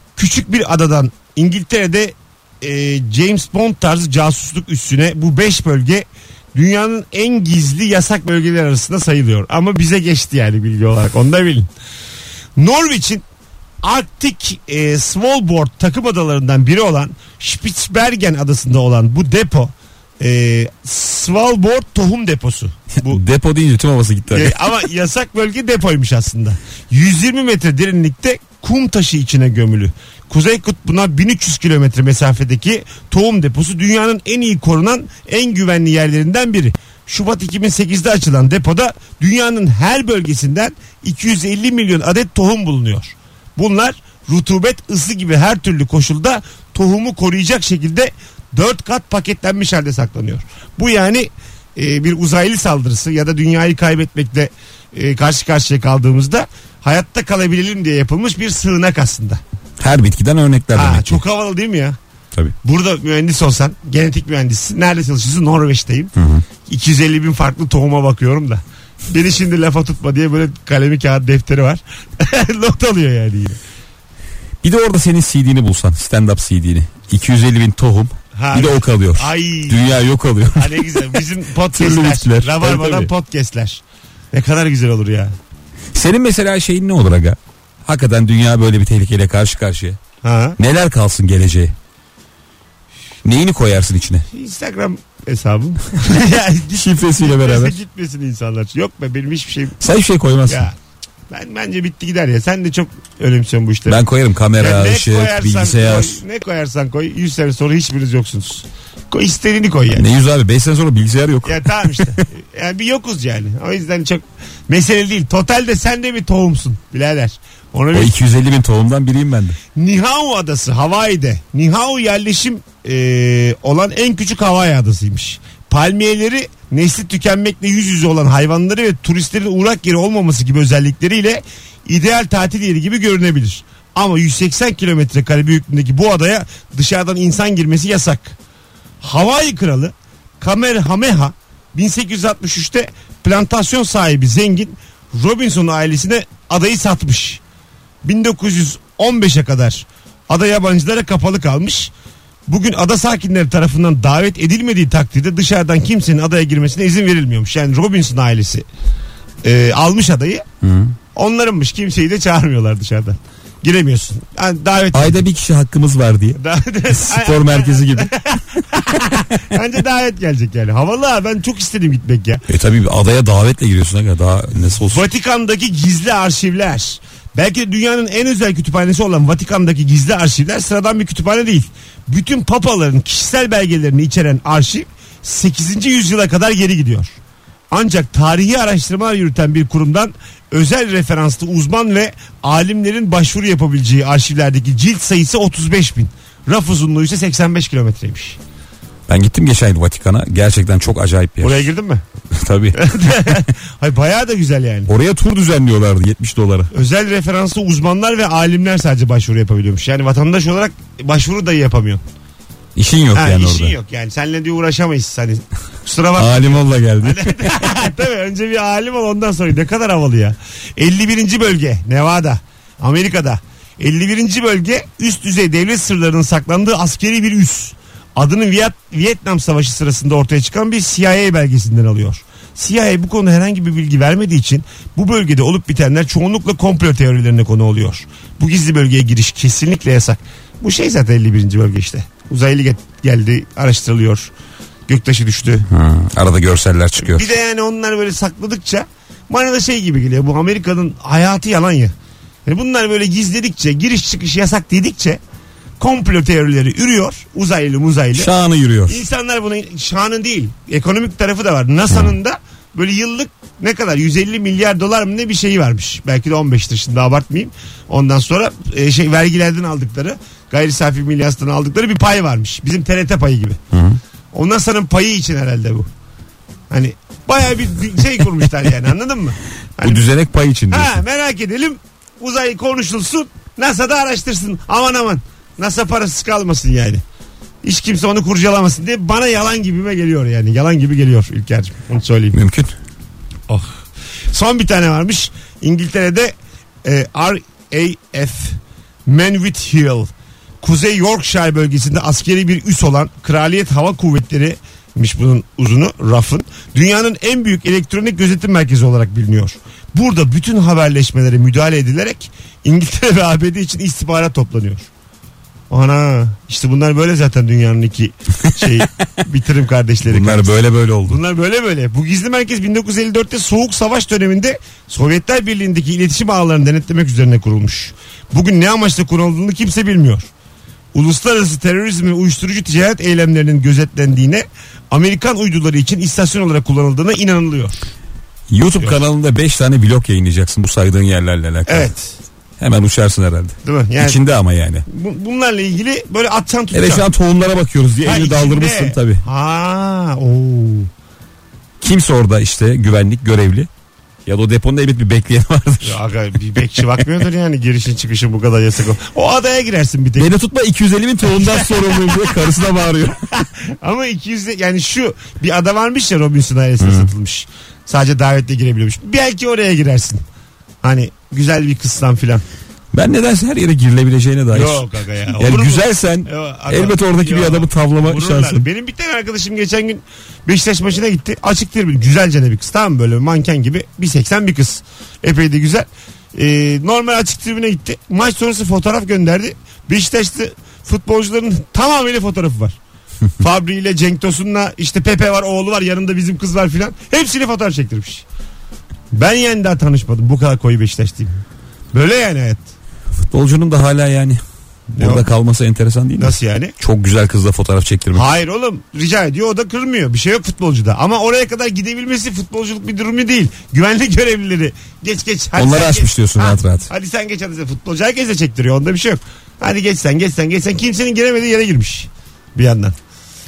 küçük bir adadan İngiltere'de e, James Bond tarzı casusluk üssüne bu 5 bölge dünyanın en gizli yasak bölgeler arasında sayılıyor. Ama bize geçti yani bilgi olarak. Onu da bilin. Norveç'in Arktik e, Svalbard takım adalarından biri olan Spitsbergen adasında olan bu depo e, Svalbard tohum deposu. Bu Depo deyince tüm havası gitti. e, ama yasak bölge depoymuş aslında. 120 metre derinlikte kum taşı içine gömülü. Kuzey Kutbu'na 1300 kilometre mesafedeki tohum deposu dünyanın en iyi korunan en güvenli yerlerinden biri. Şubat 2008'de açılan depoda dünyanın her bölgesinden 250 milyon adet tohum bulunuyor. Bunlar rutubet, ısı gibi her türlü koşulda tohumu koruyacak şekilde 4 kat paketlenmiş halde saklanıyor. Bu yani e, bir uzaylı saldırısı ya da dünyayı kaybetmekle e, karşı karşıya kaldığımızda hayatta kalabilelim diye yapılmış bir sığınak aslında. Her bitkiden örnekler Ha, demek ki. çok havalı değil mi ya? Tabii. Burada mühendis olsan, genetik mühendissin. Nerede çalışıyorsun? Norveç'teyim. 250 bin farklı tohuma bakıyorum da. Beni şimdi lafa tutma diye böyle kalemi kağıt defteri var. Not alıyor yani yine. Bir de orada senin CD'ni bulsan. Stand up CD'ni. 250 bin tohum. Ha. Bir de o kalıyor. Ay. Dünya yok oluyor. Ha ne güzel. Bizim Türlü bitler. podcastler. Rabarbadan Tabii, tabii. podcastler. Ne kadar güzel olur ya. Senin mesela şeyin ne olur aga? Hakikaten dünya böyle bir tehlikeyle karşı karşıya. Ha. Neler kalsın geleceğe? Neyini koyarsın içine? Instagram hesabım. ya, git- Şifresiyle beraber. gitmesin insanlar. Yok be benim hiçbir şeyim. Sen hiçbir şey koymazsın. Ya. Ben bence bitti gider ya. Sen de çok önemsiyorsun bu işleri. Ben koyarım kamera, Ya ne ışık, koyarsan bilgisayar. Koy, ne koyarsan koy. 100 sene sonra hiçbiriniz yoksunuz. Koy, istediğini koy yani. Ne yüz abi 5 sene sonra bilgisayar yok. Ya tamam işte. Yani bir yokuz yani. O yüzden çok mesele değil. Totalde sen de bir tohumsun birader. Ona O bir 250 bin tohumdan biriyim ben de. Nihau adası Hawaii'de. Nihau yerleşim e, olan en küçük Hawaii adasıymış. Palmiyeleri nesli tükenmekle yüz yüze olan hayvanları ve turistlerin uğrak yeri olmaması gibi özellikleriyle ideal tatil yeri gibi görünebilir. Ama 180 kilometre kare büyüklüğündeki bu adaya dışarıdan insan girmesi yasak. Hawaii kralı Kamehameha 1863'te plantasyon sahibi zengin Robinson ailesine adayı satmış. 1915'e kadar ada yabancılara kapalı kalmış. Bugün ada sakinleri tarafından davet edilmediği takdirde dışarıdan kimsenin adaya girmesine izin verilmiyormuş. Yani Robinson ailesi e, almış adayı. Onlarınmış kimseyi de çağırmıyorlar dışarıdan. Giremiyorsun. Yani davet Ayda bir kişi hakkımız var diye. Davet- Spor merkezi gibi. Bence davet gelecek yani. Havalı ha ben çok istedim gitmek ya. E tabi bir adaya davetle giriyorsun. aga, Daha nasıl olsun. Vatikan'daki gizli arşivler. Belki de dünyanın en özel kütüphanesi olan Vatikan'daki gizli arşivler sıradan bir kütüphane değil. Bütün papaların kişisel belgelerini içeren arşiv 8. yüzyıla kadar geri gidiyor. Ancak tarihi araştırmalar yürüten bir kurumdan özel referanslı uzman ve alimlerin başvuru yapabileceği arşivlerdeki cilt sayısı 35 bin. Raf uzunluğu ise 85 kilometreymiş. Ben gittim geçen yıl Vatikan'a. Gerçekten çok acayip bir yer. Oraya girdin mi? Tabii. Hayır bayağı da güzel yani. Oraya tur düzenliyorlardı 70 dolara. özel referanslı uzmanlar ve alimler sadece başvuru yapabiliyormuş. Yani vatandaş olarak başvuru da yapamıyor. İşin yok Ha, yani işin orada. yok yani. Seninle diye uğraşamayız. Hani kusura bakma. Alim olla geldi. Tabii önce bir alim ol ondan sonra ne kadar havalı ya. 51. bölge Nevada Amerika'da 51. bölge üst düzey devlet sırlarının saklandığı askeri bir üs. Adını Viyat- Vietnam Savaşı sırasında ortaya çıkan bir CIA belgesinden alıyor. CIA bu konuda herhangi bir bilgi vermediği için bu bölgede olup bitenler çoğunlukla komplo teorilerine konu oluyor. Bu gizli bölgeye giriş kesinlikle yasak. Bu şey zaten 51. bölge işte. Uzaylı get- geldi araştırılıyor. Göktaşı düştü. Hı, arada görseller çıkıyor. Bir de yani onlar böyle sakladıkça bana da şey gibi geliyor. Bu Amerika'nın hayatı yalan ya. Yani bunlar böyle gizledikçe, giriş çıkış yasak dedikçe komplo teorileri ürüyor. Uzaylı muzaylı. Şanı yürüyor. İnsanlar buna şanın değil, ekonomik tarafı da var. NASA'nın da böyle yıllık ne kadar 150 milyar dolar mı ne bir şeyi varmış. Belki de 15'tir şimdi abartmayayım. Ondan sonra e, şey vergilerden aldıkları, gayri safi milli hasıladan aldıkları bir pay varmış. Bizim TRT payı gibi. O NASA'nın payı için herhalde bu. Hani bayağı bir şey kurmuşlar yani anladın mı? Hani Bu düzenek pay için Ha diyorsun. merak edelim. Uzay konuşulsun. NASA da araştırsın. Aman aman. NASA parasız kalmasın yani. Hiç kimse onu kurcalamasın diye bana yalan gibime geliyor yani. Yalan gibi geliyor İlker'cim. Onu söyleyeyim. Mümkün. Oh. Son bir tane varmış. İngiltere'de e, RAF Manwith Hill Kuzey Yorkshire bölgesinde askeri bir üs olan Kraliyet Hava Kuvvetleri'miş bunun uzunu RAF'ın. Dünyanın en büyük elektronik gözetim merkezi olarak biliniyor. Burada bütün haberleşmelere müdahale edilerek İngiltere ve ABD için istihbarat toplanıyor. Ana işte bunlar böyle zaten dünyanın iki şey bitirim kardeşleri. Bunlar böyle böyle oldu. Bunlar böyle böyle. Bu gizli merkez 1954'te Soğuk Savaş döneminde Sovyetler Birliği'ndeki iletişim ağlarını denetlemek üzerine kurulmuş. Bugün ne amaçla kurulduğunu kimse bilmiyor. Uluslararası terörizm ve uyuşturucu ticaret eylemlerinin gözetlendiğine, Amerikan uyduları için istasyon olarak kullanıldığına inanılıyor. YouTube kanalında 5 tane vlog yayınlayacaksın bu saydığın yerlerle alakalı. Evet. Hemen uçarsın herhalde. Değil mi? Yani İçinde ama yani. bu- bunlarla ilgili böyle atsan Hele şu tutacaksın. an tohumlara bakıyoruz diye Ha, elini içinde. daldırmışsın tabii. Ha, oo. Kimse orada işte güvenlik görevli. Ya da o deponda elbet bir bekleyen vardır. Ya aga, bir bekçi bakmıyordur yani girişin çıkışın bu kadar yasak. ol- O adaya girersin bir tek. Beni tutma 250 bin tohumdan sorumluyum diye karısına bağırıyor. Ama 200 yani şu bir ada varmış ya Robinson ailesine satılmış. Sadece davetle girebiliyormuş. Belki oraya girersin. Hani güzel bir kızsan filan. Ben nedense her yere girilebileceğine dair. Yok aga ya. Yani Olur mu? güzelsen Yo, adam- elbet oradaki Yo, bir adamı tavlama vururlar. şansın. Benim bir tane arkadaşım geçen gün Beşiktaş maçına gitti. Açık tribün. Güzelce de bir kız. Tamam mı? böyle manken gibi. 1.80 bir kız. Epey de güzel. Ee, normal açık tribüne gitti. Maç sonrası fotoğraf gönderdi. Beşiktaşlı futbolcuların tamamıyla fotoğrafı var. Fabri ile Cenk Tosun'la işte Pepe var oğlu var yanında bizim kız var filan. Hepsini fotoğraf çektirmiş. Ben yani daha tanışmadım bu kadar koyu Beşiktaşlıyım. Böyle yani hayat. Futbolcunun da hala yani burada Yok. kalması enteresan değil mi? Nasıl yani? Çok güzel kızla fotoğraf çektirmek. Hayır oğlum rica ediyor o da kırmıyor. Bir şey yok futbolcuda. Ama oraya kadar gidebilmesi futbolculuk bir durumu değil. Güvenlik görevlileri geç geç. Hadi Onları sen açmış geç. diyorsun rahat rahat. Hadi sen geç hadi sen futbolcu herkese çektiriyor onda bir şey yok. Hadi geç sen geç sen geç sen kimsenin giremediği yere girmiş bir yandan.